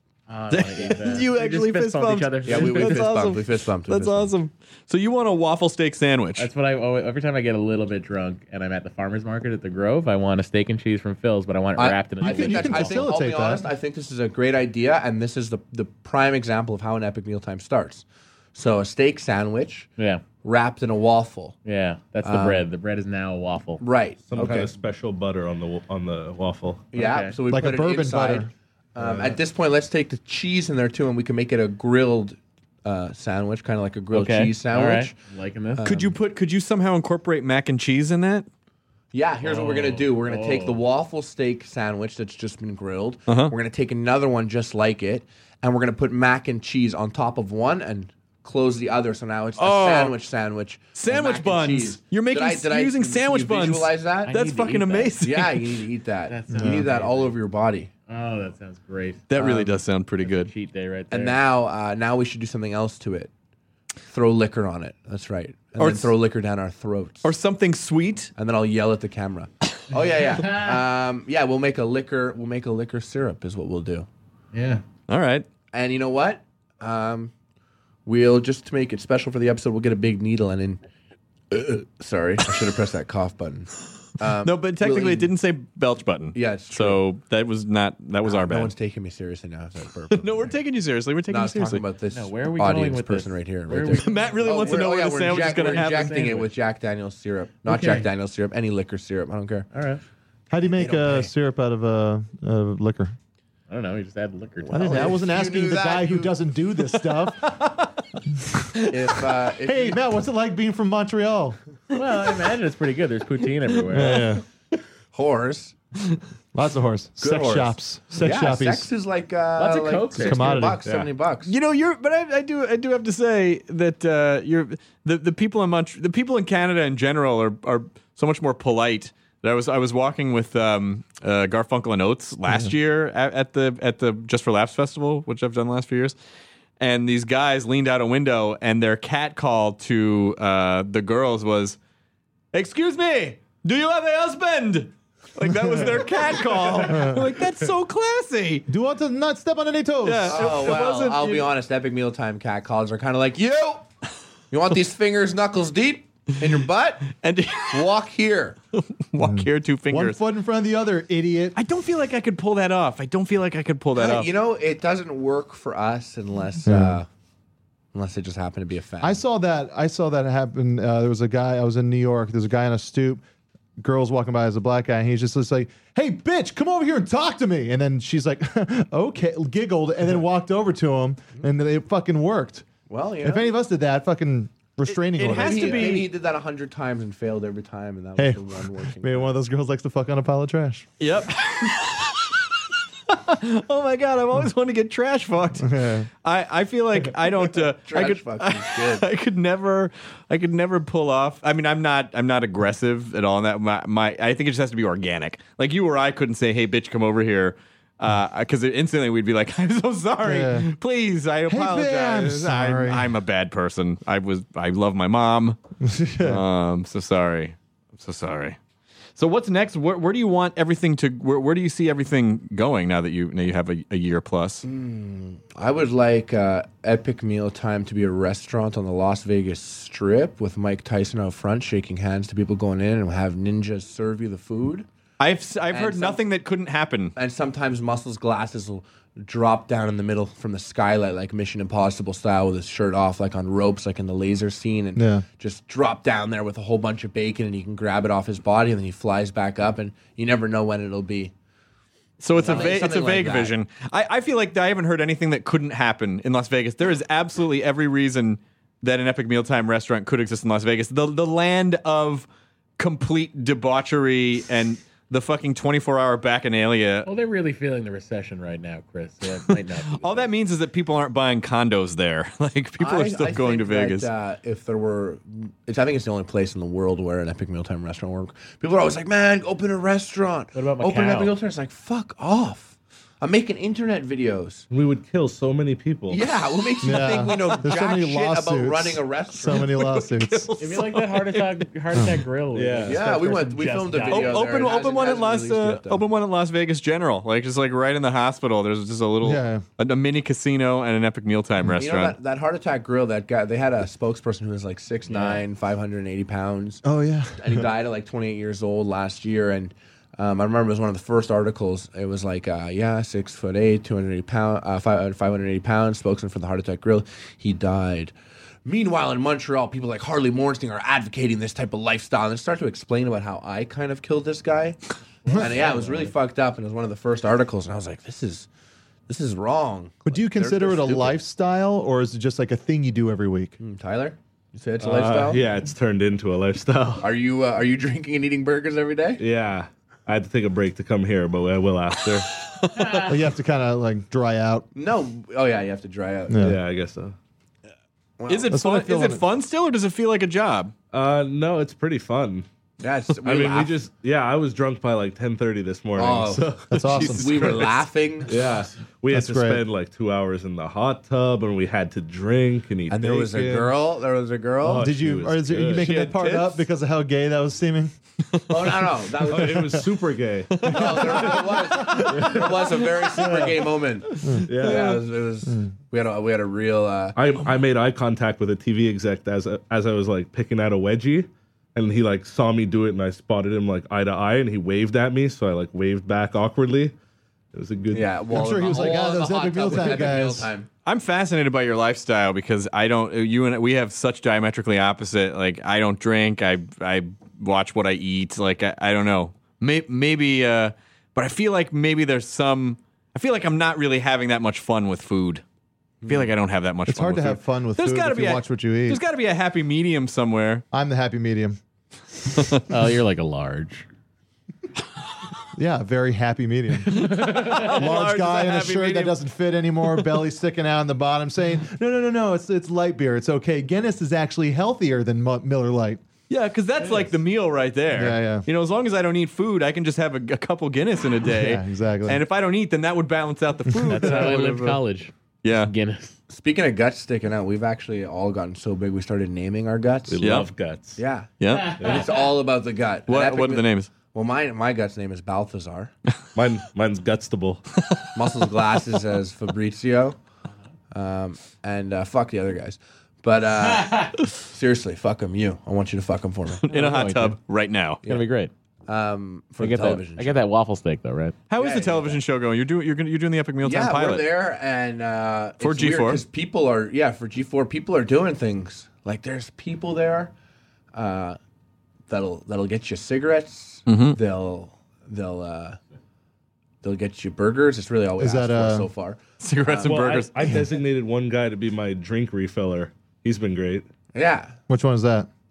I wanna eat that. You We actually just fist bumped fist each other. Yeah, we, we That's fist awesome. bumped. We fist bumped. we That's fist bumped. awesome. So you want a waffle steak sandwich? That's what I always, every time I get a little bit drunk and I'm at the farmers market at the Grove, I want a steak and cheese from Phil's, but I want it I- wrapped in a I delicious think you that's, can I think, I'll be facilitate that. honest, I think this is a great idea, and this is the, the prime example of how an epic mealtime starts. So a steak sandwich Yeah, wrapped in a waffle. yeah, that's Um, the bread. The bread is now a waffle. Right. Some okay. kind of special butter on the wa- on the waffle. yeah. okay. So we Like put a it bourbon inside. butter. Um, At this point, let's take the cheese in there too, and we can make it a grilled uh, sandwich, kind of like a grilled Okay, cheese all right. sandwich. Uh, Liking this. could you put? Could you somehow incorporate mac and cheese in that? Yeah, here's what we're gonna do. We're gonna take the Oh. waffle steak sandwich that's just been grilled. Uh-huh. We're gonna take another one just like it, and we're gonna put mac and cheese on top of one and close the other. So now it's a Oh. sandwich sandwich. of Sandwich mac and buns. cheese. You're making- you're using did sandwich you buns. Visualize that. I That's need to eat fucking that. amazing. yeah, you need to eat that. That you sounds need that all over your body. Oh, that sounds great. That really does sound pretty good. Cheat day right there. And now, uh, now we should do something else to it. Throw liquor on it. That's right. And Or then s- throw liquor down our throats. Or something sweet. and then I'll yell at the camera. Oh yeah, yeah, um, yeah. We'll make a liquor. We'll make a liquor syrup is what we'll do. yeah. All right. And you know what? Um, we'll just to make it special for the episode, we'll get a big needle and in. sorry, I should have pressed that cough button. Um, No, but technically we'll it in- didn't say belch button. Yeah, it's So that was not that was our No bad. one's taking me seriously now. It's like burp. No, we're taking you seriously. We're taking No, I you was talking seriously. about this No, where are we audience going with person this? right here. Where Right are we- there. Matt really Oh, wants to we're- know oh, what yeah, the we're sandwich is inject- going we're to happen. injecting it with Jack Daniel's syrup, not Okay. Jack Daniel's syrup, any liquor syrup. I don't care. All right. How do you make uh, syrup out of uh, uh, liquor? I don't know. You just add liquor to I, it. didn't, I Oh, if wasn't you asking knew the that, guy who you- doesn't do this stuff. If, uh, if hey, you- Matt, what's it like being from Montreal? Well, I imagine it's pretty good. There's poutine everywhere. Yeah, horse, lots of horse. sex horse. shops, sex yeah, shoppies. sex is like uh, Lots of like Coke there. 60 Commodity, bucks, yeah. seventy bucks. You know, you're, but I, I do, I do have to say that uh, you're the, the people in Montreal, the people in Canada in general are, are so much more polite. That I was, I was walking with um, uh, Garfunkel and Oates last year at, at the at the Just for Laughs festival, which I've done the last few years, and these guys leaned out a window and their cat call to uh, the girls was, "Excuse me, do you have a husband?" Like that was their cat call. like that's so classy. Do you want to not step on any toes? Yeah. Oh It well, wasn't- I'll be you- honest. Epic mealtime cat calls are kind of like you. You want these fingers knuckles deep in your butt? And Walk here. walk here, two Hmm. One fingers. foot in front of the other, idiot. I don't feel like I could pull that off. I don't feel like I could pull that off. You know it doesn't work for us unless uh, unless it just happened to be a fact. I saw that. I saw that happen. Uh, there was a guy. I was in New York. There's a guy on a stoop. Girls walking by as a black guy, and he's just, just like, "Hey, bitch, come over here and talk to me." And then she's like, "Okay," giggled, and then walked over to him, and then it fucking worked. Well, you know, If any of us did that, fucking restraining It- it order. has maybe, to be- maybe he did that a hundred times and failed every time, and that was Hey, the one working. Maybe one of those girls likes to fuck on a pile of trash. Yep. oh my god, I've always wanted to get trash fucked. I, I feel like I don't uh, I Trash could fucking's good. I could never I could never pull off. I mean, I'm not I'm not aggressive at all in that my, my I think it just has to be organic. Like you or I couldn't say, "Hey bitch, come over here." Uh, cuz instantly we'd be like, "I'm so sorry. Yeah. Please, I babe, I'm apologize. sorry." I'm, I'm a bad person. I was I love my mom. um, so sorry. I'm so sorry. So what's next? Where, where do you want everything to? Where, where do you see everything going now that you now you have a, a year plus? I would like uh, Epic Mealtime to be a restaurant on the Las Vegas Strip with Mike Tyson out front, shaking hands to people going in, and have ninjas serve you the food. I've s- I've heard some- nothing that couldn't happen. and sometimes Muscle's glasses will drop down in the middle from the skylight, like Mission Impossible style, with his shirt off, like on ropes, like in the laser scene, and Yeah. just drop down there with a whole bunch of bacon, and you can grab it off his body, and then he flies back up, and you never know when it'll be. So it's a Something- va- it's a something like vague that. vision. I, I feel like I haven't heard anything that couldn't happen in Las Vegas. There is absolutely every reason that an epic mealtime restaurant could exist in Las Vegas. The the land of complete debauchery and the fucking 24 hour bacchanalia. Well, they're really feeling the recession right now, Chris. So that might not. be- All that means is that people aren't buying condos there. Like people are I- still I going to think that, Vegas. uh, if there were, it's, I think it's the only place in the world where an Epic Mealtime restaurant work. People are always like, "Man, open a restaurant. What about open an Macau? Epic Mealtime?" It's like, "Fuck off! I'm making internet videos." We would kill so many people. Yeah, what makes you Yeah. think we know There's so jack many shit about lawsuits. running a restaurant? So many lawsuits. It'd be like that Oh, heart attack, heart attack grill. Yeah. Yeah, we went- we filmed a the O- video. there, open it open hasn't- one at hasn't Las released uh, yet, though. open one at Las Vegas General. Like just like right in the hospital. There's just a little Yeah. a, a mini casino and an epic mealtime You know restaurant. that, that heart attack grill. That guy. They had a spokesperson who was like 6'9", 580 pounds. oh yeah. and he died at like 28 years old last year. And um, I remember it was one of the first articles. It was like, uh, yeah, six foot eight, 280 pound, uh, five, 580 pounds, spokesman for the Heart Attack Grill. He died. Meanwhile, in Montreal, people like Harley Mornstein are advocating this type of lifestyle and they start to explain about how I kind of killed this guy. and yeah, it was really fucked up. And it was one of the first articles. And I was like, this is. This is wrong. But do you Like, they're- consider they're it a stupid. Hmm. lifestyle, or is it just like a thing you do every week? Tyler, you say it's a Uh, lifestyle. yeah, it's turned into a lifestyle. Are you uh, are you drinking and eating burgers every day? Yeah. I had to take a break to come here, but I will after. Well, you have to kind of like dry out. No. Oh yeah, you have to dry out. Yeah. yeah, I guess so. Is it That's what I fun? feel Is when it it- fun still, or does it feel like a job? Uh, no, it's pretty fun. That's. We I mean, laugh- we just yeah. I was drunk by like ten thirty this morning. Oh, So That's awesome. we were laughing. yeah, we had That's to great. spend like two hours in the hot tub, and we had to drink and eat. And there was a bacon. girl. There was a girl. Oh, Did she you? was Or is it, are you good. making She that had part tits? up because of how gay that was seeming? Oh no, no, that Oh, was. it was super gay. yeah, No, there it was. It was a very super gay moment. Yeah, it was. It was Hmm. we had a we had a real. Uh, I, I made eye contact with a TV exec as as I was like picking out a wedgie, and he like saw me do it, and I spotted him like eye to eye, and he waved at me, so I like waved back awkwardly. It was a good yeah, well, sure he was like, "Ah, those Epic Meal Time guys." I'm fascinated by your lifestyle because I don't. You and we have such diametrically opposite. Like I don't drink. I I watch what I eat. Like I, I don't know. Maybe, maybe. Uh, but I feel like maybe there's some. I feel like I'm not really having that much fun with food. I feel like I don't have that much. It's fun hard with to have fun with There's food gotta if be you a- watch what you eat. There's got to be a happy medium somewhere. I'm the happy medium. Oh, you're like a large. Yeah, very happy medium. Large, Large is guy a in a happy shirt that medium. doesn't fit anymore, belly sticking out in the bottom, saying, "No, no, no, no, it's it's light beer. It's okay. Guinness is actually healthier than Mu- Miller Lite." Yeah, because that's like the meal right there. Yeah, yeah. You know, as long as I don't eat food, I can just have a, a couple Guinness in a day. Yeah, exactly. And if I don't eat, then that would balance out the food. That's that how I would lived have, uh, college. Yeah. Guinness. Speaking of guts sticking out, we've actually all gotten so big we started naming our guts. We Yeah. love guts. Yeah, Yeah. And it's all about the gut. An What Epic What are Meal- the names? Well, my my gut's name is Balthazar. Mine mine's gutstable. Muscles Glasses as Fabrizio, um, and uh, fuck the other guys. But uh, seriously, fuck them. You, I want you to fuck them for me. in a I hot do. tub right now. It's gonna be great. Um, for I the get that. television. I show. get that waffle steak though, right? How is Yeah, the yeah, television show going? You're doing you're gonna, you're doing the Epic Mealtime yeah, pilot. we're there, and uh, For it's G4. because people are yeah for G four people are doing things like there's people there uh, that'll that'll get you cigarettes. Mm-hmm. They'll they'll uh, they'll get you burgers. It's really all we Is asked that, uh, for so far. Cigarettes and Well, I, burgers. I designated one guy to be my drink refiller. He's been great. Yeah, Which one is that?